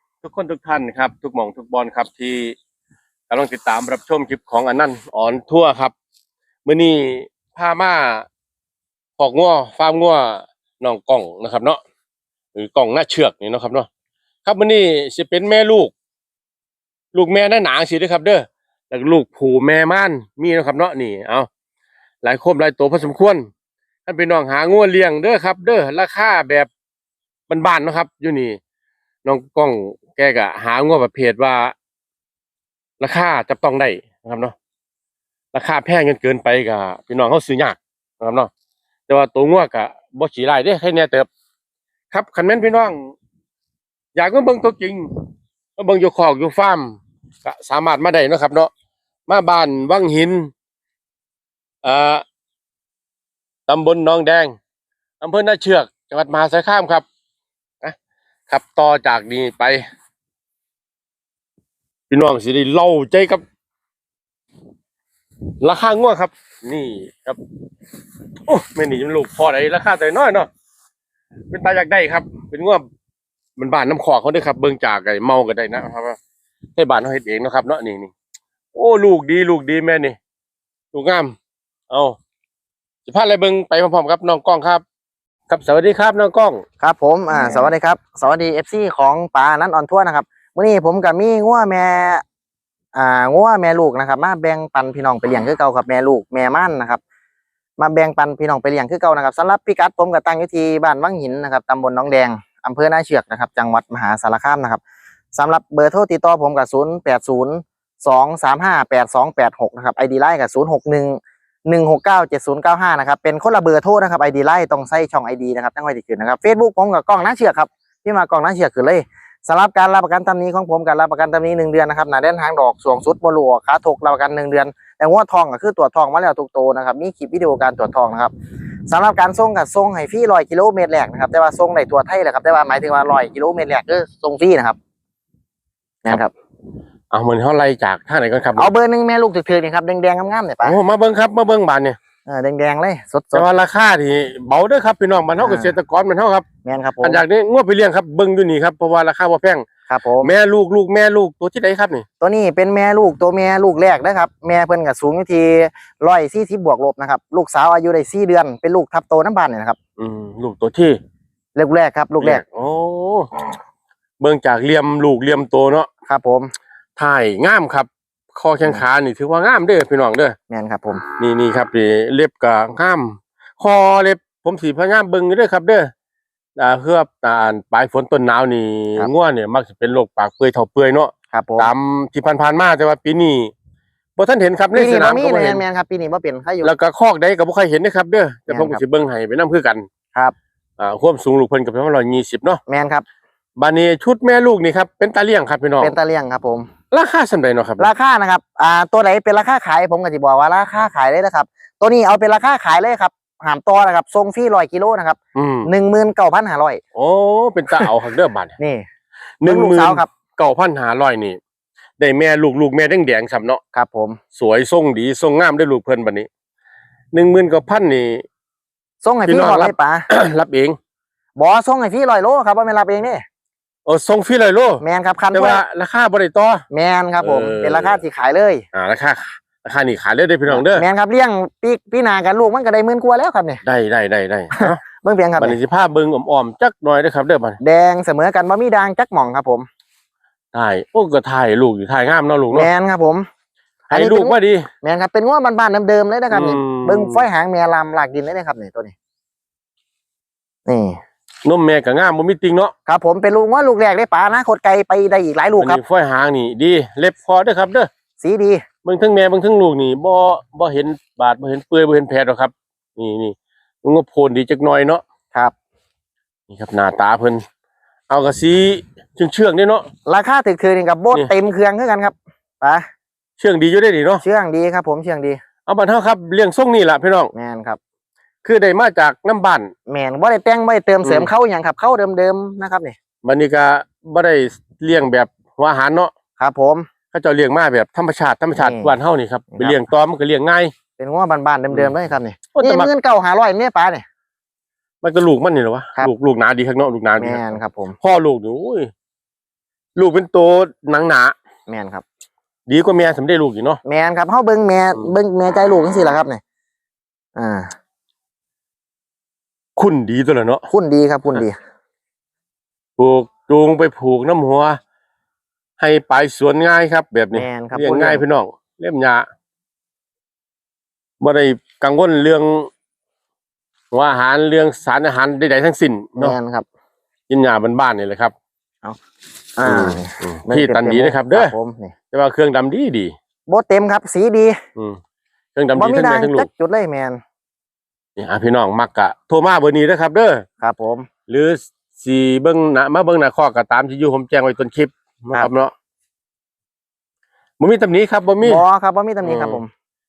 ทุกคนทุกท่านครับ ทุกหม่องทุกบอลครับที่กำลังติดตามรับชมคลิปของอันนั้นอ่อนทั่วครับมื้อนี้พามาปอกงัวฟาร์มงัวน้องกล้องนะครับ เนาะหรือกล้องหน้าเชือกนี่นะครับเนาะครับมื้อนี้สิเป็นแม่ลูก ลูกแม่หน้าหนาสิเด้อครับ เด้อแล้วก็ลูกผูแม่ม่านมีนะครับเนาะนี่เอาหลายโคมหลายตัวพอสมควรท่านพี่น้องหางัวเลี้ยงเด้อครับ เด้อราคาแบบ บ้านๆเนาะครับอยู่นี่น้องกล้องแกก็หางัวประเภทว่า ราคาจับต้องได้นะครับเนาะราคาแพงจนเกินไปก็พี่น้องเขาซื้อยากนะครับเนาะแต่ว่าตัวงัวก็บ่ขี้รายเด้ให้แน่เติบ ครับคันแม่นพี่น้อง อยากมาเบิ่งตัวจริงมาเบิ่งอยู่คอกอยู่ฟาร์มก็สามารถมาได้นะครับ เนาะมาบ้านวังหินเอ่อตำบลหนองแดงอำเภอนาเชือกจังหวัดมหาสารคามครับ ครับต่อจากนี้ไป พี่น้องสิได้เล่าใจกับ ราคาง่วครับ นี่ครับ โอ้ไม่หนีมันลูกพอได้ราคาแต่น้อยเนาะเป็นตาอยากได้ครับ เป็นง่วมันบานน้ำขอเขาด้วยครับ เบิ่งจากไอ้เมาก็ได้นะครับให้บานเขาเฮ็ดเองนะครับเนาะนี่นี่โอ้ลูกดี ลูกดีแม่นี่ ลูกงาม เอาสิพาอะไรเบิ่งไปพร้อมๆกับน้องกล้องครับ ครับสวัสดีครับน้องกล้อง ครับผมอ่าสวัสดีครับ สวัสดีเอฟซีของปานั้นออนทั่วนะครับวันนี้ผมกับมีงัวแม่อ่างัวแม่ลูกนะครับ มาแบ่งปันพี่น้องไปเลี้ยงคือเก่าครับแม่ลูกแม่ม่านนะครับ มาแบ่งปันพี่น้องไปเลี้ยงคือเก่านะครับสำหรับพิกัดผมกับตั้งอยู่ที่บ้านวังหินนะครับตำบลหนองแดงอำเภอนาเชือกนะครับ จังหวัดมหาสารคามนะครับสำหรับเบอร์โทรติดต่อผมกับศูนย์แปดศูนย์สองสามห้าแปดสองแปดหกนะครับไอดีไลน์กับศูนย์หกหนึ่ง หนึ่งหกเก้าเจ็ดศูนย์เก้าห้านะครับเป็นคนละเบอร์โทรนะครับไอดีไลน์ต้องใส่ช่องไอดีนะครับตั้งไว้ที่ขึ้นนะครับเฟซบุ๊กผมกับกล้องน้าเชือกครับที่มากล้องน้าเชือกขึ้นเลยสำหรับการรับประกันตำนี้ของผมการรับประกันตำนี้หนึ่งเดือนนะครับหนาเด่นทางดอกสวงสุดบลัวขาถกรับประกันหนึ่งเดือน แต่ว่าทองก็คือตรวจทองมาแล้วทุกโตวนะครับมีคลิปวิดีโอการตรวจทองนะครับสำหรับการส่งกับส่งให้ฟรีร้อยกิโลเมตรแรกนะครับแต่ว่าส่งในตัวไทยแหละครับแต่ว่าหมายถึงว่าร้อยกิโลเมตรแรกคือส่งฟรีนะครับนะครับ เอาเหมือนเขาไล่จากท่าไหนกันครับเอาเบอร์หนึ่งแม่ลูกถือๆนี่ครับแดงๆงามๆเนี่ยปะโอ้มาเบิ้งครับมาเบิ้งบานเนี่ยเออแดงๆเลย สดแต่ว่าราคาที่เบาเด้อครับพี่น้องบ้านเฮาอ่าเกษตรกรบ้านเฮาครับๆแม่นครับผมอันอยากนี้งวดไปเลี้ยงครับเบิ้งอยู่นี่ครับเพราะว่าราคาบ่แพงครับผมแม่ลูกลูกแม่ลูกตัวที่ใดครับนี่ ตัวนี้เป็นแม่ลูกตัวแม่ลูกแรกนะครับ แม่เพิ่นกับสูงอยู่ที่ร้อยสี่สิบบวกลบนะครับลูกสาวอายุได้สี่เดือนเป็นลูกทับโตน้ำบานเนี่ยนะครับอืมลูกตัวที่ลูกแรกครับ ลูกแรกโอ้เบิ่งจากเหลี่ยมลูกเหลี่ยมโตเนาะครับผม ถ่ายงามครับคอแข้งขานี่ถือว่างามเด้อพี่น้องเด้อแม่นครับผม นี่นี่ครับนี่เล็บก็งาม คอเล็บผมสีพยายามเบิ่งอยู่เด้อครับ เด้ออ่าเพื่ออ่าปลายฝนต้นหนาวนี่ง่วเนี่ยมักจะเป็นโรคปากเปื่อยเท่าเปื่อยเนาะครับผมตามที่ผ่านๆมาแต่ว่าปีนี้บ่ท่านเห็นครับในปีสนี้นาบ่มมีก็บ่แม่เห็นนแม่นครับปีนี้บ่เป็นใครอยู่ แล้วก็คอกใดก็บ่เคยเห็นนะครับเด้อแต่ผมแม่ก็นครับสิเบิ่งให้ไปนํคือกันครับ อ่าความสูงลูกเพิ่นก็ประมาณ120เนาะ แม่นครับบัดนี้ชุดแม่ลูกนี่ครับเป็นตาเลี้ยงครับพี่น้องเป็นตาเลี้ยงครับผม ราคาส่าใดเนาะครับ ราคานะครับ อ่า ตัวไหนเป็นราคาขายผมก็จะบอกว่าราคาขายเลยนะครับ ตัวนี้เอาเป็นราคาขายเลยครับหามตัวนะครับทรงฟรีร้อยกิโลนะครับอืมหนึ่งหมื่นเก้าพันห้าร้อยโอ้เป็นตาเอาครับเด้อบัดนี่หนึ่งลูหกมื่นสาวครับเก้าพันห้าร้อยนี่ได้แม่ลูกลูกแม่แดงๆซ้ำเนาะครับ ผมสวยทรงดีทรงงามได้ลูกเพิ่นบัดนี้หนึ่งหมื่นกับพันนี่ส่งให้พี่พี่น้องหอดรับให้ป๋ารับเองบอส่งให้พี่ร้อยโลครับว่าไม่รับเองนี่ โอ้ทรงฟรีเลยโลแมนครับคันแต่ถ้วยว่าราคาบ่ได้ต่อแมนครับผมเออเป็นราคาที่ขายเลยอ่าราคาราคานี่ขายเลยได้อพี่น้องเด้อแมนครับเลี้ยงปีปีหนากันลูกมันก็ได้หมื่นกว่าแล้วครับเนี่ยได้ได้ได้ได้เอ้าเบิ่งเพียงครับบัดนี้เนี่ยสิพาเบิ่งอ่อมๆจักหน่อยเด้อครับเด้อบัดแดงเสมอกันว่ามีด่างจักหม่องครับผมถ่ายโอ้ก็ถ่ายลูกอยู่ถ่ายงามเนาะลูกแมเนาะนครับผมให้ลูกว่าดีแมนครับเป็นว่าบ้านๆเดิมๆเลยนะครับนี่อืมเบิ่งฝ้อยหางแม่ลำหลากดินเลยนะครับนี่ตัวนี้นี่ นมแม่ก็งามบ่มีติงเนาะครับผมเป็นลูกว่าลูกแรกได้ป๋านะโคตรไกลไปได้อีกหลายลูกอันครับนี้ฝ้อยหางนี่ดี เล็บคอเด้อครับเด้อสีดีเบิ่งทั้งแม่เบิ่งทั้งลูกนี่บ่บ่เห็นบาดบ่เห็นเปื่อยบ่เห็นแผลหรอกครับ นี่นี่มันก็โพนดีจักหน่อยเนาะครับ นี่ครับหน้าตาเพิ่นเอากระสีเชื่องๆนี่เนาะราคาถึกคือนี่กับโบดนี่เต็มเครื่องคือกันครับป๋าเชื่องดีอยู่ได้อนี่เนาะเชื่องดีครับ ผมเชื่องดีเอาบัดเฮาครับเลี้ยงส่งนี่ล่ะพี่น้องแมนครับ คือได้มาจากน้ำบ้านแมนว่าได้แต่งไม่ได้เติมเสริมอืมเข้าอย่างครับเข้าเดิมๆนะครับนี่บัดนี้ก็บ่ได้เลี้ยงแบบหัวอาหารเนาะครับ ผม เขาเจ้าเลี้ยงมาแบบธรรมชาติธรรมชาตินี่บ้านเฮานี่ครับนี่ไปครับเลี้ยงตอมมันก็เลี้ยงง่าย เป็นว่าบ้านๆเดิมๆเลยครับนี่โอ้แต่นี่มักเงินเก่าหาร้อยเนี่ยป๋าเนี่ย มันก็ลูกมันนี่เหรอวะครับ ลูกลูกหนาดีข้างนอกลูกหนาดีแม่นครับผมพ่อลูกนี่โอ้ยลูกเป็นตัวหนังหนาแม่นครับ ดีกว่าแม่สำได้ลูกอีกเนาะ แม่นครับเฮาเบิ่งแม่อืมเบิ่งแม่ใจลูกจังซี่ล่ะครับเนี่ยอ่า คุณดีตัวละเนาะคุณดีครับคุณดีผูกจูงไปผูกน้ำหัว ให้ไปสวนง่ายครับ แบบนี้แม่นครับเลี้ยงคุณง่ายพี่น้องเล่มยาบ่ได้กังวลเรื่องหัวอาหารเรื่องสารอาหารใดๆทั้งสิ้นเนาะแม่นครับ กินยาบ้านๆนี่แหละครับอ่าอืมอืมพี่ตันดีนะครับเด้อผมนี่แต่ว่าเครื่องดำดีดีโบเต็มครับ สีดีอืมเครื่องดำบ่ดีมีทั้งด่าแม่งทั้งลูจักกจุดเลยแม่น นี่อะพี่น้องมักกะโทรมาเบอร์นี้นะครับ เด้อครับผม หรือสีเบิ้งหนะมาเบิ้งหน้าข้อก็ตามที่อยู่ผมแจ้งไว้ต้นคลิปนะครับเนาะบ่มีตำหนี้ครับบ่มีบ่ครับบ่มีตำหนิครับอืมผม